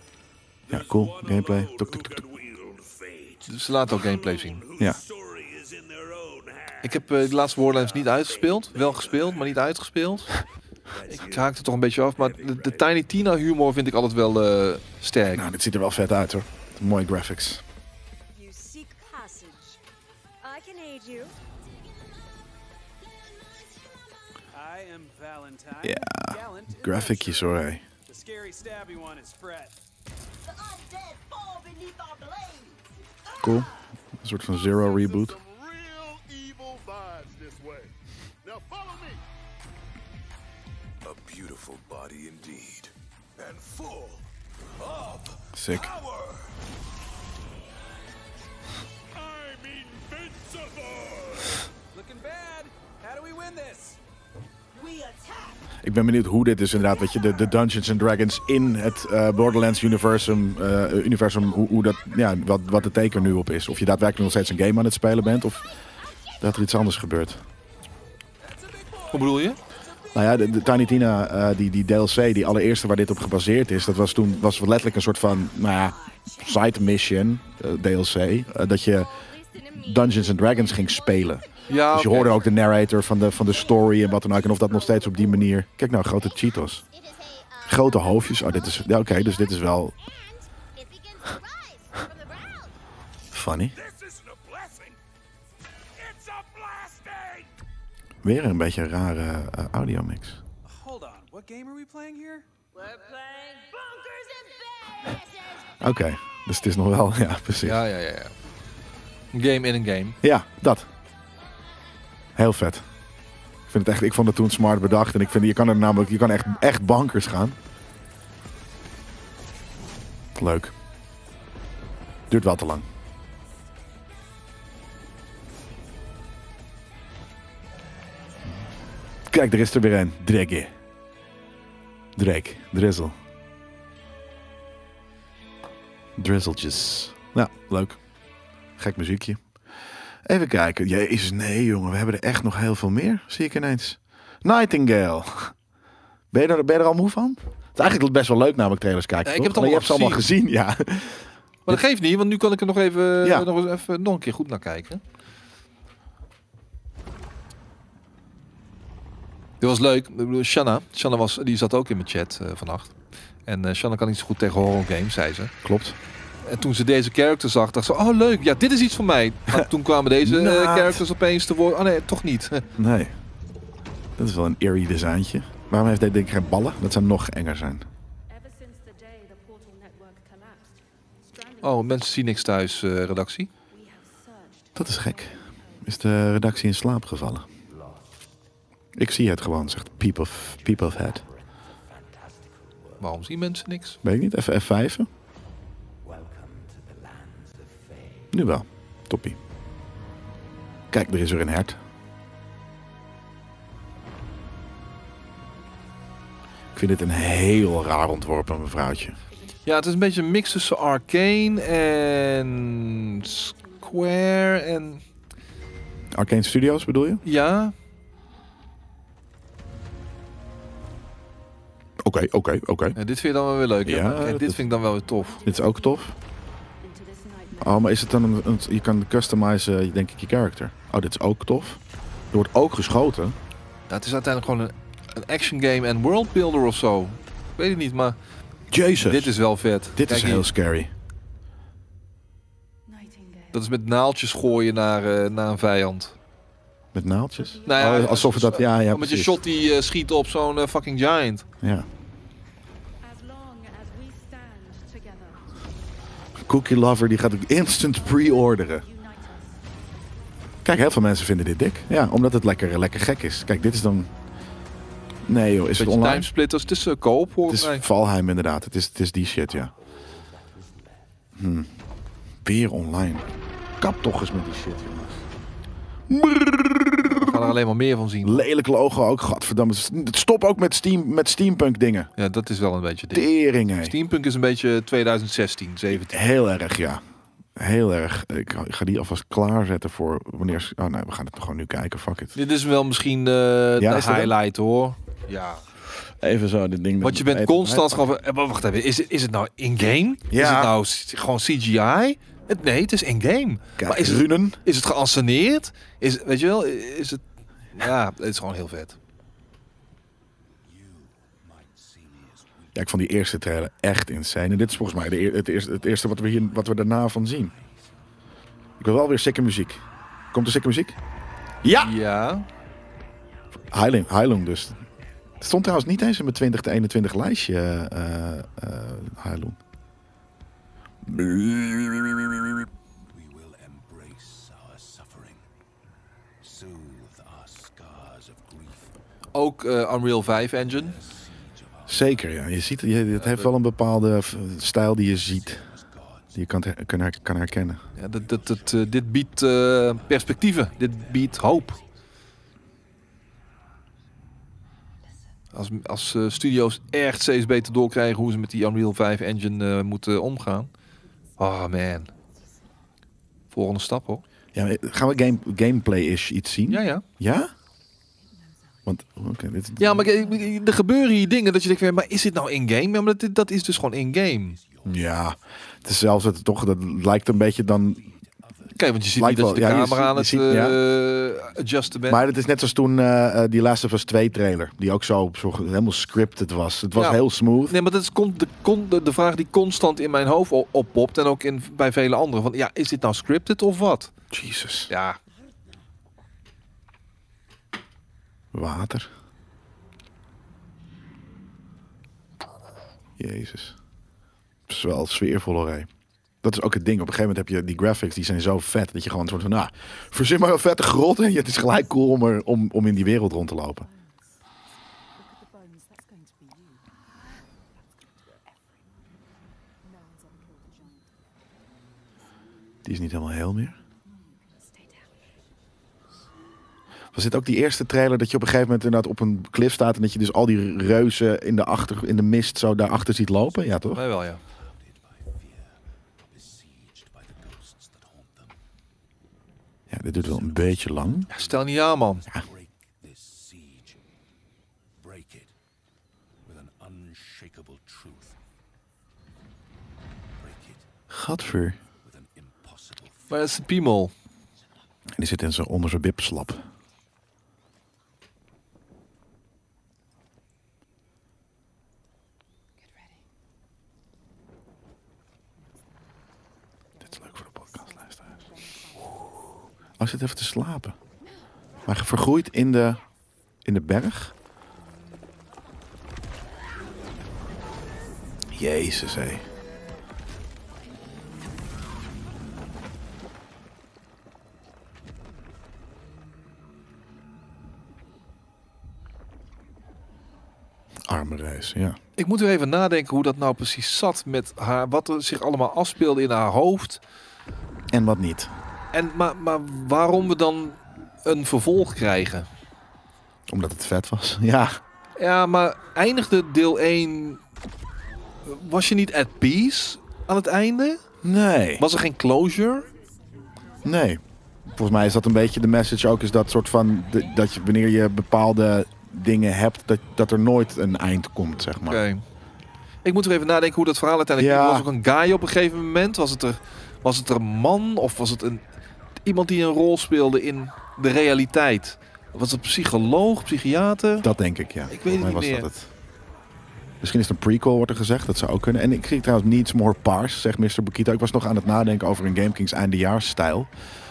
Ja, cool. Gameplay. Tuk, tuk, tuk, tuk. Dus ze laten ook gameplay zien. Ja. Ik heb eh, de laatste Warlands niet uitgespeeld. Wel gespeeld, maar niet uitgespeeld. Ik haakte toch een beetje af. Maar de, de Tiny Tina humor vind ik altijd wel eh, sterk. Nou, dit ziet er wel vet uit, hoor. Mooie graphics. You seek passage. I can aid you. I am Valentine. Ja, Gallant and Graphicjes, hoor, hé. The scary stabby one is Fred. The undead fall beneath our blade. Cool. Een soort van Zero reboot. A beautiful body indeed. And full of Sick. power. I'm invincible. Looking bad. How do we win this? We attack. Ik ben benieuwd hoe dit is inderdaad, weet je, de, de Dungeons and Dragons in het eh, Borderlands universum, eh, universum hoe, hoe dat, ja, wat, wat de teken nu op is. Of je daadwerkelijk nog steeds een game aan het spelen bent, of dat er iets anders gebeurt. Wat bedoel je? Nou ja, de, de Tiny Tina, eh, die, die DLC, die allereerste waar dit op gebaseerd is, dat was toen was letterlijk een soort van, nou ja, side mission, eh, DLC, eh, dat je Dungeons and Dragons ging spelen. Ja, Dus je Oh, oké. hoorde ook de narrator van de, van de story en wat dan ook. En of dat nog steeds op die manier... Kijk nou, grote Cheetos. It is a uh, Grote hoofdjes. Oh, dit is... Ja, Oké, dus dit is wel and it begins to rise from the ground. funny. This isn't a blessing. It's a blasting. Weer een beetje een rare eh, audiomix. Hold on. What game are we playing here? We're playing bunkers and badasses. Oké, dus het is nog wel... Ja, precies. Ja, Ja, ja, ja. ja. Een game in een game. dat. Heel vet. Ik, vind het echt, ik vond het toen smart bedacht. En ik vind, je kan er namelijk je kan echt, echt bankers gaan. Leuk. Duurt wel te lang. Kijk, er is er weer een. Drake. Drake. Drizzle. Drizzletjes. Nou, leuk. Gek muziekje. Even kijken. Jezus, nee jongen. We hebben er echt nog heel veel meer. Zie ik ineens. Nightingale. Ben je er, ben je er al moe van? Het is eigenlijk best wel leuk namelijk trailers kijken. Ja, ik toch? heb het Alleen, je hebt ze allemaal allemaal gezien. Ja. Maar dat geeft niet, want nu kan ik er nog even, Ja. nog, eens even nog een keer goed naar kijken. Dit was leuk. Ik bedoel, Shanna, Shanna was, die zat ook in mijn chat eh, vannacht. En eh Shanna kan niet zo goed tegen horror games, zei ze. Klopt. En toen ze deze character zag, dacht ze, oh leuk, ja, dit is iets voor mij. Maar toen kwamen deze eh, Naad. characters opeens te woord. Oh nee, toch niet. Nee. Dat is wel een eerie designtje. Waarom heeft dit ding geen ballen? Dat zou nog enger zijn. Ever since the day the portal network collapsed, stranding Oh, mensen zien niks thuis, eh, redactie. we have surged. Dat is gek. Is de redactie in slaap gevallen? Ik zie het gewoon, zegt Peep of, peep of Head. Waarom zien mensen niks? Weet ik niet, even F5. en? Nu wel. Toppie. Kijk, er is weer een hert. Ik vind dit een heel raar ontworpen mevrouwtje. Ja, het is een beetje een mix tussen Arcane en Square en... Arcane Studios bedoel je? Ja, Oké, oké, oké. Ja, dit vind je dan wel weer leuk. hè? Ja, Kijk, dat- dit vind ik dan wel weer tof. Dit is ook tof. Into this nightmare, Oh, maar is het dan een, een- je kan customizen, eh, denk ik, je character. Oh, dit is ook tof. Er wordt ook geschoten. Dat is uiteindelijk gewoon een, een action game en world builder of zo. Ik weet het niet, maar Jezus. dit is wel vet. Dit Kijk is hier, heel scary. nightingale. Dat is met naaltjes gooien naar, eh, naar een vijand. Met naaldjes. Nou ja, Oh, alsof het dat... Ja, ja, met je precies. shot die eh, schiet op zo'n eh, fucking giant. Ja. As long as we stand together, Cookie Lover die gaat het instant pre-orderen. unite us. Kijk, heel veel mensen vinden dit dik. Ja, omdat het lekker, eh, lekker gek is. Kijk, dit is dan... Nee joh, is het Beetje online? timesplitters. Het is eh, co-op Het volgens is mij. Valheim inderdaad. Het is, het is die shit, ja. Hm. Weer online. Kap toch eens met die shit, jongens. We gaan er alleen maar meer van zien. Lelijk logo ook, godverdamme. Stop ook met, steam, met steampunk dingen. Ja, dat is wel een beetje dit. Tering, hé. Steampunk is een beetje 2016, 17. Heel erg, ja. Heel erg. Ik ga- ik ga die alvast klaarzetten voor wanneer... Oh nee, we gaan het gewoon nu kijken, fuck it. Dit is wel misschien eh, de is dat hem? highlight hoor. Ja. Even zo, dit ding... Want je bent constant gewoon... van, eh, maar Wacht even, is, het- is het nou in-game? Is Ja. het nou c- gewoon CGI? Het, nee, het is in-game. Maar is het, Runen. is het geanceneerd? Is, weet je wel, is het... Ja, het is gewoon heel vet. Ja, ik vond die eerste trailer echt insane. En dit is volgens mij de eer- het, eerste, het eerste wat we, hier, wat we daarna van zien. Ik wil wel weer sikke muziek. Komt er sikke muziek? Ja! Ja. Heilung, Heilung dus. Het stond trouwens niet eens in mijn 20 te 21 lijstje, eh eh Heilung. We will embrace our suffering, soothe our scars of grief, Ook eh, Unreal 5 Engine. Zeker, ja. Je ziet, je, het heeft wel een bepaalde f- stijl die je ziet. Die je kan, her- kan, her- kan herkennen. Ja, dat, dat, dat, eh, dit biedt eh, perspectieven. Dit biedt hoop. Als, als eh, studio's echt steeds beter doorkrijgen hoe ze met die Unreal 5 engine eh, moeten omgaan. Oh man. Volgende stap hoor. Ja, maar gaan we game, gameplay-ish iets zien? Ja, ja. Ja? Want, oké, dit Ja, maar ik- ik- er gebeuren hier dingen dat je denkt, maar is dit nou in-game? Ja, maar dat, dat is dus gewoon in-game. Ja, het is zelfs het toch, dat lijkt een beetje dan. Kijk, want je ziet Lijkt niet dat je wel, de ja, je camera aan het ziet- je ziet- eh, adjusten bent. Maar het is net zoals toen eh, eh, die Last of Us 2 trailer, die ook zo, zo helemaal scripted was. Het was Ja. heel smooth. Nee, maar dat is con- de, con- de, de vraag die constant in mijn hoofd o- oppopt. En ook in, bij vele anderen. Van, ja, is dit nou scripted of wat? Jesus. Ja, Water. Jezus. Het is wel sfeervol hoor. hé. Dat is ook het ding. Op een gegeven moment heb je die graphics, die zijn zo vet dat je gewoon een soort van, nou, verzin maar een vette grot en het is gelijk cool om, er, om, om in die wereld rond te lopen. Look at the bones. That's going to be you. That's going to be everyone. No one's ever killed a giant. Die is niet helemaal heel meer. Stay down. Was dit ook die eerste trailer dat je op een gegeven moment inderdaad op een cliff staat en dat je dus al die reuzen in de, achter, in de mist zo daarachter ziet lopen? Ja, toch? mij wel, ja. besieged by the ghosts that haunt them. Ja, dit duurt wel een beetje lang. Ja, Stel niet aan, man. Break this siege. Break it with an unshakable truth. Break it Gadver. with an impossible Maar dat is een piemel. En die zit in zijn, onder zijn bibslap. Oh, zit even te slapen. Maar vergroeid in de, in de berg. Jezus, hé. Arme reis, ja. Ik moet weer even nadenken hoe dat nou precies zat met haar. Wat er zich allemaal afspeelde in haar hoofd. En wat niet. En, maar, maar waarom we dan een vervolg krijgen? Omdat het vet was. Ja. Ja, maar eindigde deel 1... Was je niet at peace aan het einde? Nee. Was er geen closure? Nee. Volgens mij is dat een beetje de message ook. Is dat soort van. de- dat je wanneer je bepaalde dingen hebt. dat, dat er nooit een eind komt, zeg maar. Oké. Ik moet er even nadenken hoe dat verhaal uiteindelijk... Ja. Was ook een guy op een gegeven moment? Was het, er, was het er een man? Of was het een, iemand die een rol speelde in de realiteit? Was het psycholoog, psychiater? Dat denk ik, ja. eh, weet het Volgens mij niet was meer. Dat het. Misschien is het een prequel, wordt er gezegd. Dat zou ook kunnen. En ik kreeg trouwens Needs More Pars, zegt Mr. Bukita. Ik was nog aan het nadenken over een Game Kings eindejaarsstijl.